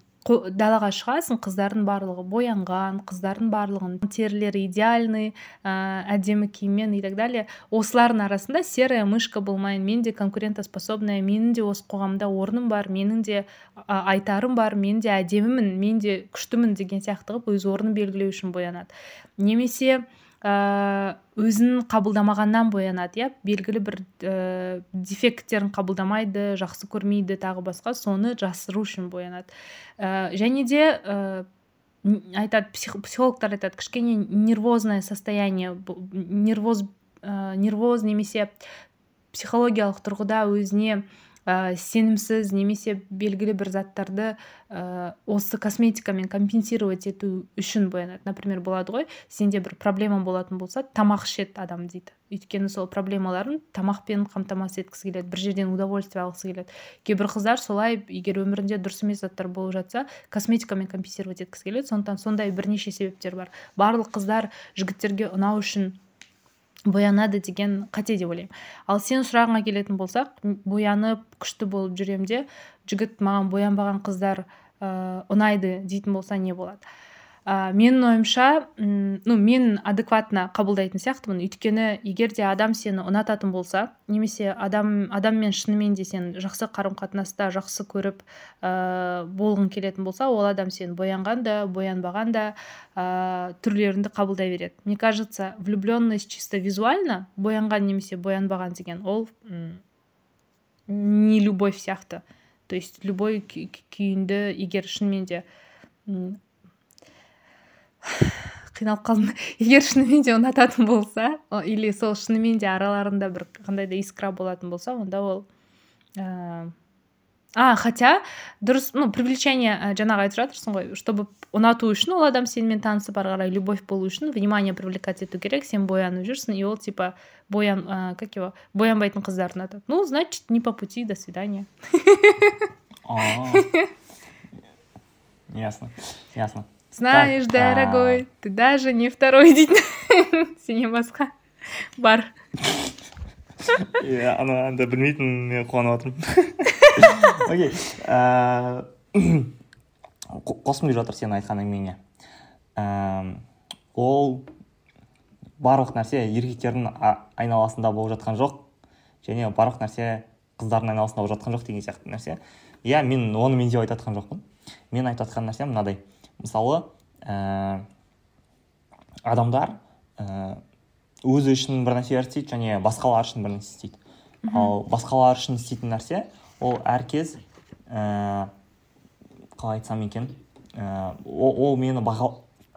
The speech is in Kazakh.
далаға шығасың қыздардың барлығы боянған қыздардың барлығының терілері идеальный ә, әдемі киіммен и так далее. Осылардың арасында серая мышка болмайын мен де конкурентоспособная менің де осы қоғамда орным бар менің де айтарым бар мен де әдемімін мен де күштімін деген сияқты қылып өз орнын белгілеу үшін боянады. Немесе ә, өзін қабылдамағаннан боянады иә. Белгілі бір ә, дефекттерін қабылдамайды жақсы көрмейді тағы басқа. Соны жасыру үшін боянады. Ә, және де ә, айтады психологтар айтады кішкене нервозное состояние нервоз ә, нервоз немесе психологиялық тұрғыда өзіне ә, сенімсіз немесе белгілі бір заттарды ә, осы косметикамен компенсировать ету үшін боянады. Например болады ғой сенде бір проблема болатын болса тамақ ішеді адам дейді. Өйткені сол проблемаларын тамақпен қамтамасыз еткісі келеді бір жерден удовольствие алғысы келеді. Кейбір қыздар солай егер өмірінде дұрыс емес заттар болып жатса косметикамен компенсировать еткісі келеді. Сондықтан сондай бірнеше себептер бар. Барлық қыздар жігіттерге ұнау үшін боянады деген қате деп ойлаймын. Ал сенің сұрағыңа келетін болсақ боянып күшті болып жүремін де жігіт маған боянбаған қыздар ә, ұнайды дейтін болса не болады? Ә, менің ойымша ну мен адекватно қабылдайтын сияқтымын. Өйткені егер де адам сені ұнататын болса немесе адам адаммен шынымен де сен жақсы қарым қатынаста жақсы көріп ә, болғың келетін болса ол адам сен боянған да боянбаған да ә, түрлеріңді қабылдай береді. Мне кажется влюбленность чисто визуально боянған немесе боянбаған деген ол не любовь сияқты то есть любой күйінді егер шынымен де қиналып қалдым. Егер шынымен де ұнататын болса или сол шынымен де араларында бір қандай да искра болатын болса онда ол ә... а хотя дұрыс ну привлечение жаңағы айтып жатырсың ғой чтобы ұнату үшін ол адам сенімен танысып ары қарай любовь болу үшін внимание привлекать ету керек сен боянып жүрсің и ол типа боян ә, как его боянбайтын қыздарды ұнатады. Ну значит не по пути до свидания. Ясно ясно. Знаешь дорогой ты даже не второй дейтін сенен басқа бар. Иә ана әнді білмейтін мен қуанып жатырмын окей қосқым келіп жатыр сенің айтқан әңгімеңе ол барлық нәрсе еркектердің айналасында болып жатқан жоқ. Және барлық нәрсе қыздардың айналасында болып жатқан жоқ деген сияқты нәрсе. Иә мен оны мен деп айтып жатқан жоқпын. Мен айтып жатқан нәрсем мынадай. Мысалы ә, адамдар ә, өзі үшін бір нәрсе істейді және басқалар үшін бір нәрсе істейді. Ал басқалар үшін істейтін нәрсе ол әркез ә, қалай айтсам екен ә, ол, ол мені баға